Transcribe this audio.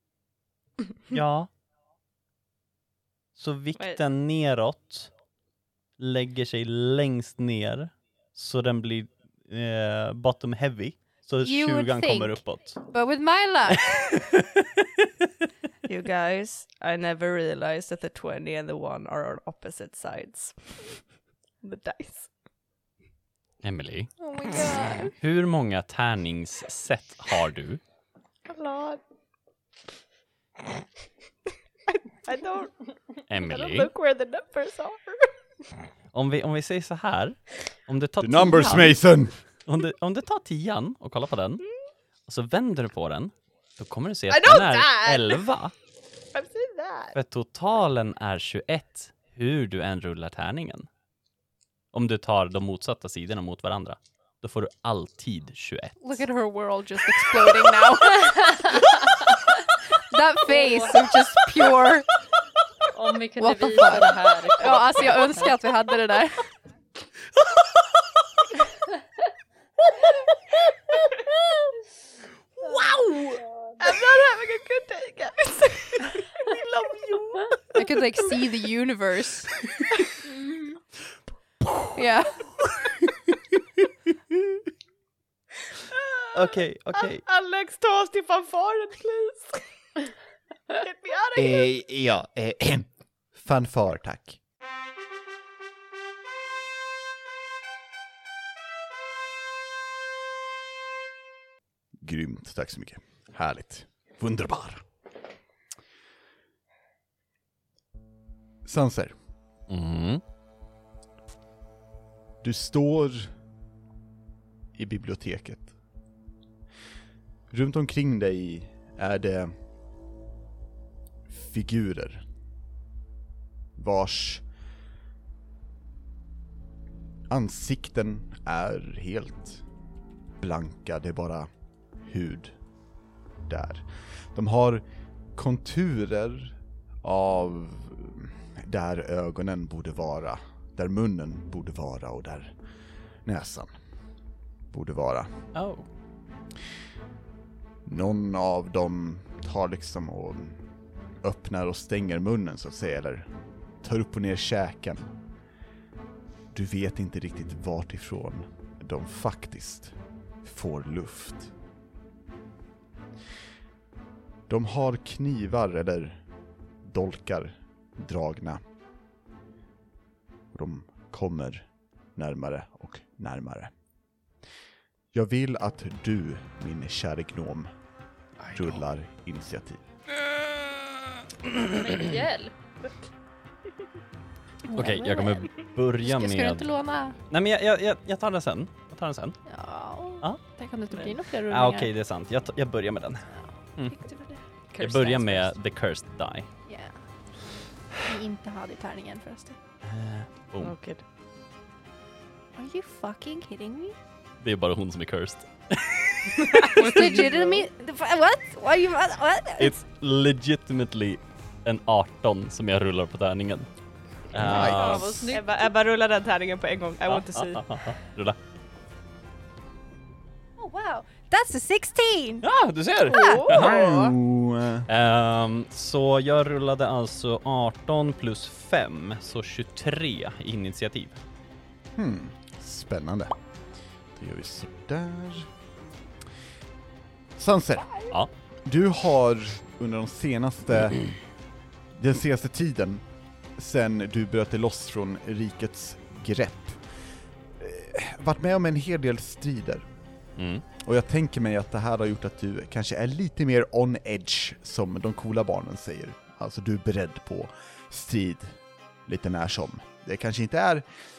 Ja. Så vikten neråt lägger sig längst ner så den blir eh, bottom heavy. Så You would tjugan kommer think. uppåt. But with my luck! You guys, I never realized that the 20 and the 1 are on opposite sides. The dice. Emily, Oh my god. hur många tärningssätt har du? A lot. I, I don't, I don't Emily, look where the numbers are. om vi, om vi säger så här. Om du tar The numbers tian, Mason! om du, om du tar tian och kollar på den och så vänder du på den, då kommer du se I att know den that! är 11. I've seen that. För totalen är 21 hur du än rullar tärningen. Om du tar de motsatta sidorna mot varandra, då får du alltid 21. Look at her world just exploding now. That face of just pure... Om vi kunde What the visa fuck? det här. Ja, alltså jag önskar att vi hade det där. I'm not having a good day, guys. we love you. I could like see the universe. Yeah. Okej, okej. Alex, ta oss till fanfaren, please. Get me out of here. Eh, ja, eh, fanfar tack. Grymt, tack så mycket. Härligt. Wunderbar. Sanser, Mm. Du står i biblioteket. Runt omkring dig är det figurer vars ansikten är helt blanka, det är bara hud där. De har konturer av där ögonen borde vara, där munnen borde vara och där näsan borde vara. Oh. Någon av dem tar liksom och öppnar och stänger munnen så att säga, eller tar upp och ner käken. Du vet inte riktigt vart ifrån de faktiskt får luft. De har knivar eller dolkar dragna. Och de kommer närmare och närmare. Jag vill att du, min kära gnom, rullar initiativ. Men hjälp! Okej, jag kommer börja Ska, ska du med... inte låna? Nej men jag, jag, jag, jag tar den sen. Jag tar den sen. Ja. Ja. Tänk om det inte blir några fler Ah, rullningar. Okej, det är sant. Jag, ta- jag börjar med den. mm. Tyckte du det? Jag Cursed börjar hands med the cursed die. Yeah. Vi inte hade tärningen förresten. Eh, first. Boom. Oh, gud. Are you fucking kidding me? Det är bara hon som är cursed. Legitimate? What? Why you what? It's legitimately en 18 som jag rullar på tärningen. Oh Ah. ah, Nice. Ja, vad snyggt. Ebba, Ebba rullar den tärningen på en gång, I want to see. Rulla. Oh wow, that's a 16! Ah, Ja, du ser! Ah. Wow. Ehm, så jag rullade alltså 18 plus 5, så 23 i initiativ. Hmm. Spännande. Då gör vi sådär. Sanser, Ja. du har under de senaste, den senaste tiden, sen du bröt dig loss från rikets grepp, eh, varit med om en hel del strider. Mm. Och jag tänker mig att det här har gjort att du kanske är lite mer on edge, som de coola barnen säger. Alltså du är beredd på strid lite när som. Det kanske inte är